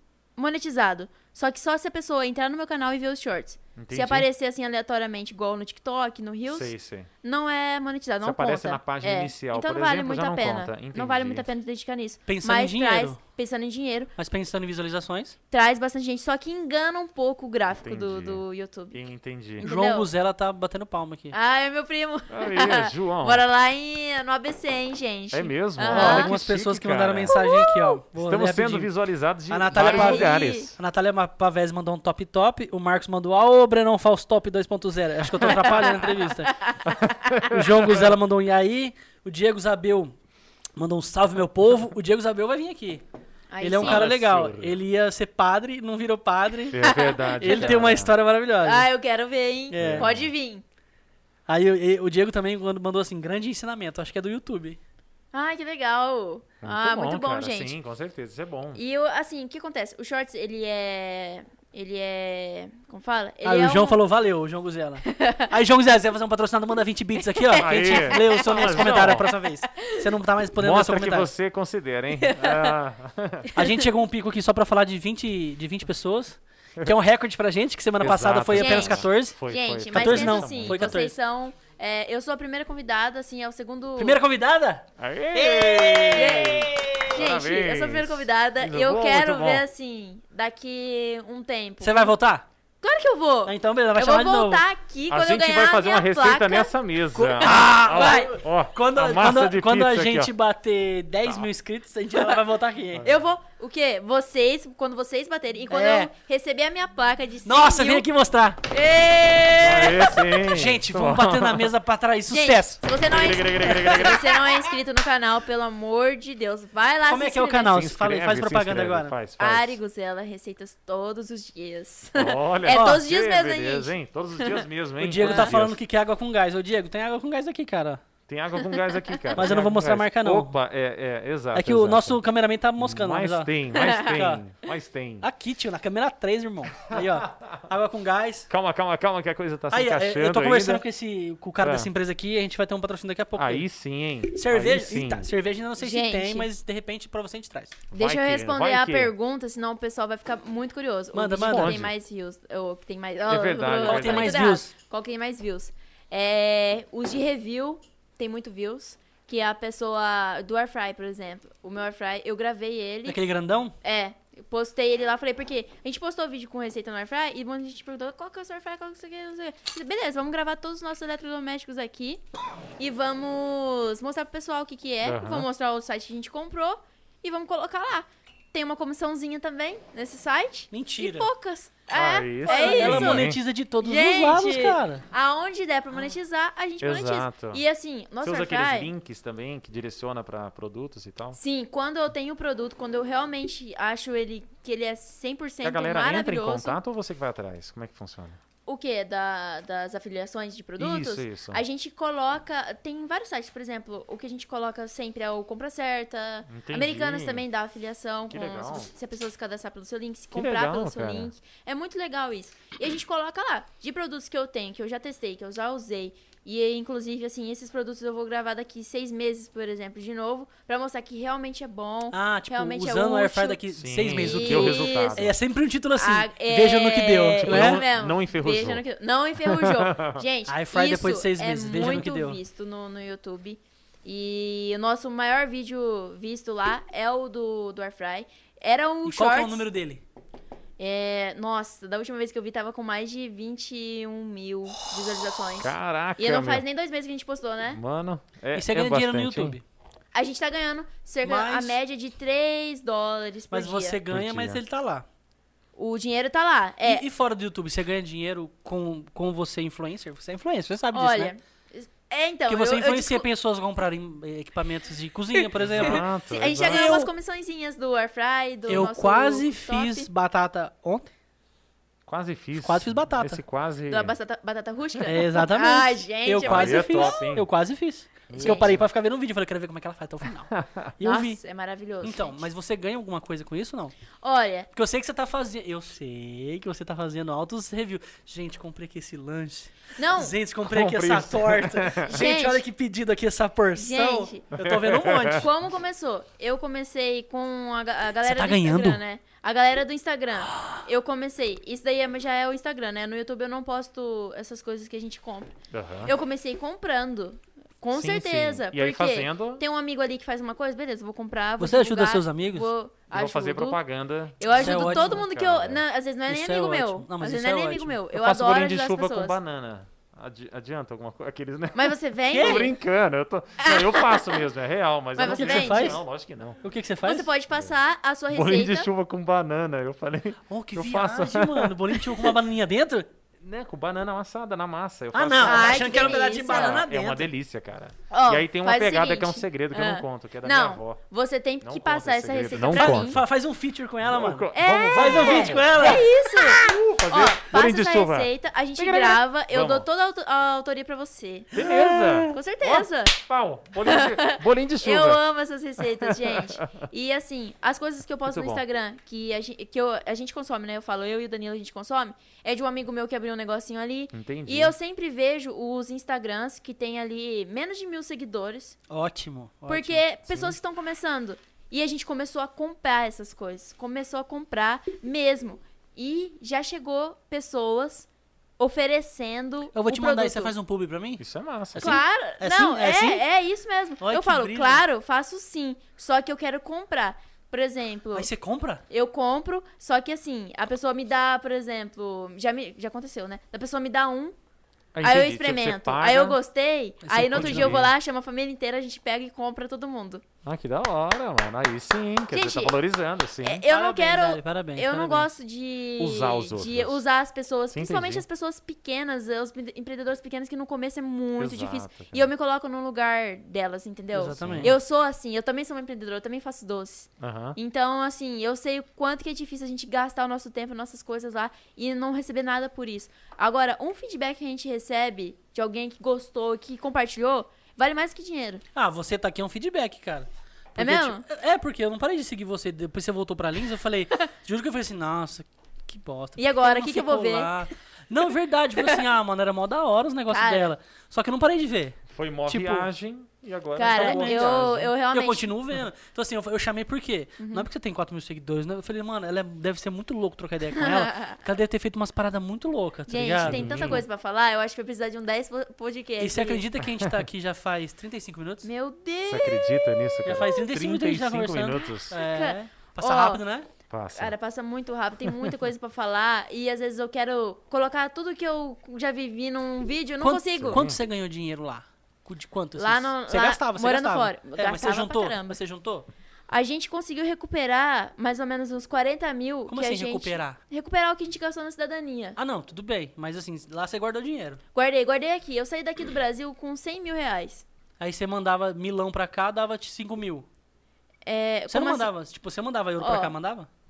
monetizado. Só que só se a pessoa entrar no meu canal e ver os Shorts. Entendi. Se aparecer assim aleatoriamente, igual no TikTok, no Reels, Sei, sei. não é monetizado, Se não aparece conta. na página É. inicial, então por não vale exemplo, muito já a não pena. conta. Não vale Entendi. muito a pena dedicar nisso. Pensando Mas em traz- dinheiro. pensando em dinheiro, Mas pensando em visualizações, traz bastante gente, só que engana um pouco o gráfico do, Entendi. do YouTube. Entendi. Entendeu? João Guzela tá batendo palma aqui. Ah, é meu primo. Aí, é, João. Bora lá em, no ABC, hein, gente? É mesmo? Aham. Olha, Olha, que algumas chique, pessoas que cara. mandaram mensagem aqui, ó. Vou Estamos ler sendo né, rapidinho. visualizados de A Natália vários Pavese. lugares. A Natália Ma- Pavés mandou um top top. O Marcos mandou, ó, o Brenão Faustop 2.0. Acho que eu tô atrapalhando a entrevista. o João Guzela mandou um e aí. O Diego Zabel mandou um salve, meu povo. O Diego Zabel vai vir aqui. Aí Ele é um sim. cara Fala, legal. senhor. Ele ia ser padre, não virou padre. É verdade. Ele tem cara. uma história maravilhosa. Ah, eu quero ver, hein? É. Pode vir. Aí o- e- o Diego também quando mandou assim, grande ensinamento. Acho que é do YouTube. Ai, que legal. ah, muito bom, cara. gente. Sim, com certeza. Isso é bom. E eu, assim, o que acontece? O Shorts, ele é... Ele é... Como fala? Ele Aí é Ah, o João um- falou, valeu, o João Guzela. Aí, João Guzela, você vai fazer um patrocinado, manda 20 bits aqui, ó. Que a gente Aí. lê o seu Fala, nosso comentário a João. próxima vez. Você não tá mais podendo ler o seu Mostra que comentário. você considera, hein? Ah, A gente chegou a um pico aqui só pra falar de 20, de 20 pessoas, que é um recorde pra gente, que semana passada Exato. foi apenas Gente. 14. foi, gente, foi. mas 14 pensa não, assim, foi 14. vocês são... é, eu sou a primeira convidada, assim, é o segundo... Primeira convidada? Aê! Gente, eu sou a primeira Parabéns. convidada Muito e eu bom, quero muito bom. ver, assim, daqui um tempo. Você vai voltar? Claro que eu vou. Ah, Então, beleza, vai eu chamar vou de novo. voltar aqui A quando eu gente ganhar vai fazer a uma minha receita placa. né? nessa mesa. Ah, Ó, vai. Ó, Quando, a massa quando, de quando a pizza aqui, gente ó. Tá. bater 10 mil inscritos, a gente ela vai voltar aqui, hein? Eu vou, o quê? Vocês, quando vocês baterem. E quando É. eu receber a minha placa de 100 Nossa, mil... vem aqui mostrar. Ê! Aê, sim. Gente, Muito vamos bom. bater na mesa pra atrair Gente, sucesso. se você, não é, Gre, se gre, gre, gre, gre, gre. você não é inscrito no canal, pelo amor de Deus, vai lá Como se é que é o inscrever. canal? Se Fala aí, faz inscreve, se propaganda inscreve, agora. Faz, faz. Ari Guzela, receitas todos os dias. Olha, É ó, todos os dias que mesmo, hein, beleza, gente? hein? Todos os dias mesmo, hein? O Diego Todos tá os falando dias. que quer água com gás. Ô, Diego, tem água com gás aqui, cara. Tem água com gás aqui, cara. Mas eu Tem não vou água com mostrar a gás. marca, não. Opa, é, é, exato. É que o exato. nosso cameraman tá moscando. Mas Mas, ó. tem, mas Tá. tem, mas tem. Aqui, tio, na câmera 3, irmão. Aí, ó. Água com gás. Calma, calma, calma, que a coisa tá se Aí, é, encaixando. eu tô conversando ainda. com, esse, com o cara Ah. dessa empresa aqui. A gente vai ter um patrocínio daqui a pouco. Aí sim, hein? Aí Cerveja. sim. Eita, cerveja ainda não sei se Gente. tem, mas de repente pra você a gente traz. Deixa eu que, responder vai a que. pergunta, senão o pessoal vai ficar muito curioso. Manda, o vídeo manda. que tem Responde. mais views. Ou que tem mais. É verdade, Qual tem verdade. mais Tudo errado. views? Qual que tem mais views? É, os de review tem muito views. Que é a pessoa. Do Airfry, por exemplo. O meu Airfry, eu gravei ele. Aquele grandão? É, eu postei ele lá, falei, porque a gente postou vídeo com receita no Airfry e um monte de gente perguntou qual que é o seu Airfry, qual que é o seu quê, não sei o quê. Eu falei, Beleza, vamos gravar todos os nossos eletrodomésticos aqui e vamos mostrar pro pessoal o que que é, Aham. vamos mostrar o site que a gente comprou e vamos colocar lá. tem uma comissãozinha também nesse site. Mentira. E poucas. Ah, é, isso é aí. Ela isso. mano. monetiza de todos os Gente, lados, cara. Aonde der pra monetizar, a gente Exato. monetiza. E assim, nosso Você usa aqueles Firefly... links também que direciona pra produtos e tal? Sim, quando eu tenho o produto, quando eu realmente acho ele que ele é 100% a galera entra em maravilhoso. contato ou você que vai atrás? Como é que funciona? O quê? Da- das afiliações de produtos? Isso, isso. A gente coloca. Tem vários sites, por exemplo, o que a gente coloca sempre é o Compra Certa. Entendi. Americanas também dá afiliação. Que com- legal. Se, você- se a pessoa se cadastrar pelo seu link, se Que comprar legal, pelo seu cara. link. É muito legal isso. E a gente coloca lá, de produtos que eu tenho, que eu já testei, que eu já usei. E, inclusive, assim, esses produtos eu vou gravar daqui seis meses, por exemplo, de novo, pra mostrar que realmente é bom. Ah, tipo, realmente é usando o Air útil. Fryer daqui seis meses. O e que o eu... resultado. Isso. É sempre um título assim. Ah, é, Veja no que deu. isso né? Tipo, Não- mesmo. não enferrujou. Veja no que- não enferrujou. Gente, Air fry isso depois de seis é meses, veja no muito que deu. visto no, no YouTube. E o nosso maior vídeo visto lá é o do, do Airfry. Era um E shorts. qual que é o número dele? é, nossa, da última vez que eu vi tava com mais de 21 mil visualizações. Caraca, e meu. não faz nem dois meses que a gente postou, né? Mano, é, e você é ganha dinheiro no bastante, hein? YouTube. A gente tá ganhando cerca Mas- a média de 3 dólares por Mas dia. você ganha, dia. mas ele tá lá. O dinheiro tá lá. É, E, e fora do YouTube, você ganha dinheiro com, com você influencer? Você é influencer, você sabe disso, olha. né? É, então. Porque você eu, eu influencia discu- pessoas a comprarem eh, equipamentos de cozinha, por exemplo. Exato, Sim, a gente já exato. ganhou Eu- umas comissõezinhas do Airfry, do Eu nosso quase top, fiz batata ontem. Quase fiz. Quase fiz batata. Esse quase. Da batata, batata rústica? É, exatamente. Ah, gente, eu é quase Aí é fiz. top, hein? eu quase fiz. Diz que eu Gente. parei pra ficar vendo um vídeo. Eu falei, quero ver como é que ela faz até o final. E eu Nossa, vi. é maravilhoso. Então, gente. mas você ganha alguma coisa com isso ou não? Olha, Porque eu sei que você tá fazendo. Eu sei que você tá fazendo altos reviews. Gente, comprei aqui esse lanche. não, Gente, comprei aqui Comprei essa isso. torta. gente, Gente. olha que pedido aqui essa porção. Gente. Eu tô vendo um monte. como começou? Eu comecei com a, ga- a galera tá do ganhando? Instagram, né? A galera do Instagram. Eu comecei. Isso daí é- já é o Instagram, né? No YouTube eu não posto essas coisas que a gente compra. Ah. Aham. Eu comecei comprando. Com Sim, certeza. sim. E aí porque fazendo- Tem um amigo ali que faz uma coisa, beleza, vou comprar. Vou Você ajuda divulgar, seus amigos? Vou, Eu vou fazer ajudo. propaganda. Eu Isso é ajudo ótimo, todo mundo que cara. eu. Não, às vezes não é nem Isso é amigo meu. ótimo. Não, mas às isso vezes não é é nem amigo ótimo. meu. Eu, faço adoro bolinho de ajudar as chuva com pessoas. banana. Adi- adianta alguma coisa? Aqueles, né? Mas você vende? Tô brincando. Eu, tô... Não, eu faço mesmo, é real, mas, Mas eu não você quero vende? fazer, Não, lógico que não. O que, que você faz? Você pode passar a sua Bolinho de receita. chuva com banana, eu falei. Oh, que Eu faço. viagem, mano. Bolinho de chuva com uma bananinha dentro? Né, com banana amassada na massa. eu Ah, faço- não. Ai, achando que que era um pedaço de delícia. banana é, é dentro. uma delícia, cara. Ó, e aí tem uma faz o pegada seguinte. que é um segredo que eu Ah. não conto, que é da não, minha avó. você tem Não que conta passar esse essa segredo, receita não pra conta. mim. Fa- faz um feature com ela, mano. Vamos, Faz um vídeo com ela. Isso! fazer É. Ó, passa bolinho de essa chuva. receita, a gente grava, eu Vamos. dou toda a auto- a autoria pra você. Beleza. Com certeza. Pau, bolinho de, bolinho de É. Eu chuva. amo essas receitas, gente. E assim, as coisas que eu posto Muito no bom. Instagram, que, a gente, que eu- a gente consome, né? Eu falo, eu e o Danilo a gente consome, é de um amigo meu que abriu um negocinho ali. Entendi. Uhum. E eu sempre vejo os Instagrams que tem ali menos de mil seguidores, Ótimo. ótimo. porque pessoas que estão começando. E a gente começou a comprar essas coisas. Começou a comprar mesmo. E já chegou pessoas oferecendo. Eu vou te o mandar produto. isso. Você faz um pub pra mim? Isso é massa. Assim? Claro, É não, assim? é, É assim? é isso mesmo. Olha eu que falo, brilho. claro, faço sim, só que eu quero comprar. Por exemplo, Aí você compra? eu compro, só que assim, a pessoa me dá, por exemplo, já, me, já aconteceu, né? A pessoa me dá um, aí entendi, eu tipo, você experimento, paga- aí eu gostei, Aí você aí no outro dia eu vou continua. lá, chamo a família inteira, a gente pega e compra todo mundo. Ah, que da hora, mano. Aí sim, quer dizer, Gente, tá valorizando, sim. É, Eu não Parabéns, quero. Dali, parabéns, eu não parabéns. gosto de É, Usar os de outros. usar as pessoas, Sim, principalmente entendi. as pessoas pequenas, eh, os empre- empreendedores pequenos que no começo é Exato, muito difícil. cara. E eu me coloco no lugar delas, entendeu? Exatamente. Eu sou assim, eu também sou uma empreendedora, eu também faço doce. Aham. Então, assim, eu sei o quanto que é difícil a gente gastar o nosso tempo, nossas coisas lá e não receber nada por isso. Agora, um feedback que a gente recebe de alguém que gostou, que compartilhou, vale mais que dinheiro. Ah, você tá aqui é um feedback, cara. Porque, É mesmo? tipo, é, porque eu não parei de seguir você. Depois você voltou pra Lins, eu falei... juro que eu falei assim, nossa, que bosta. por E que agora, ela o não que que eu vou ficou ver? lá? Não, é verdade. Eu falei assim, ah, mano, era mó da hora os negócios Cara. dela. Só que eu não parei de ver. Foi mó Tipo- viagem e agora... Cara, tá mó eu, viagem. eu né? E eu realmente. Uhum. continuo vendo. Então, assim, eu, eu chamei por quê? Não é porque você tem 4 mil seguidores, né? Eu falei, mano, ela é- deve ser muito louco trocar ideia com ela. porque ela deve ter feito umas paradas muito loucas, tá Gente, ligado? tem tanta coisa pra falar, eu acho que vai precisar de um 10 po- podcast. E você acredita que a gente tá aqui já faz 35 minutos? Meu Deus! Você acredita nisso, cara? Já faz 35 minutos que a gente tá 35 conversando. minutos. É. Passa Ó, rápido, né? Passa. Cara, passa muito rápido, tem muita coisa pra falar e às vezes eu quero colocar tudo que eu já vivi num vídeo, eu não Quanto- consigo. Quanto você ganhou dinheiro lá? Cu- De quanto? Lá esses- no- você lá- gastava, você morando gastava. fora. É, mas Gastava pra você juntou? caramba. Mas você juntou? A gente conseguiu recuperar mais ou menos uns 40 mil. Como que a assim gente- recuperar? Recuperar o que a gente gastou na cidadania. Ah, não, tudo bem. Mas assim, lá você guardou dinheiro. Guardei, guardei aqui. Eu saí daqui do Brasil com 100 mil reais. Aí você mandava milão pra cá, dava te 5 mil. É, Você não como assim? mandava, tipo, você mandava euro pra Ó. cá, mandava?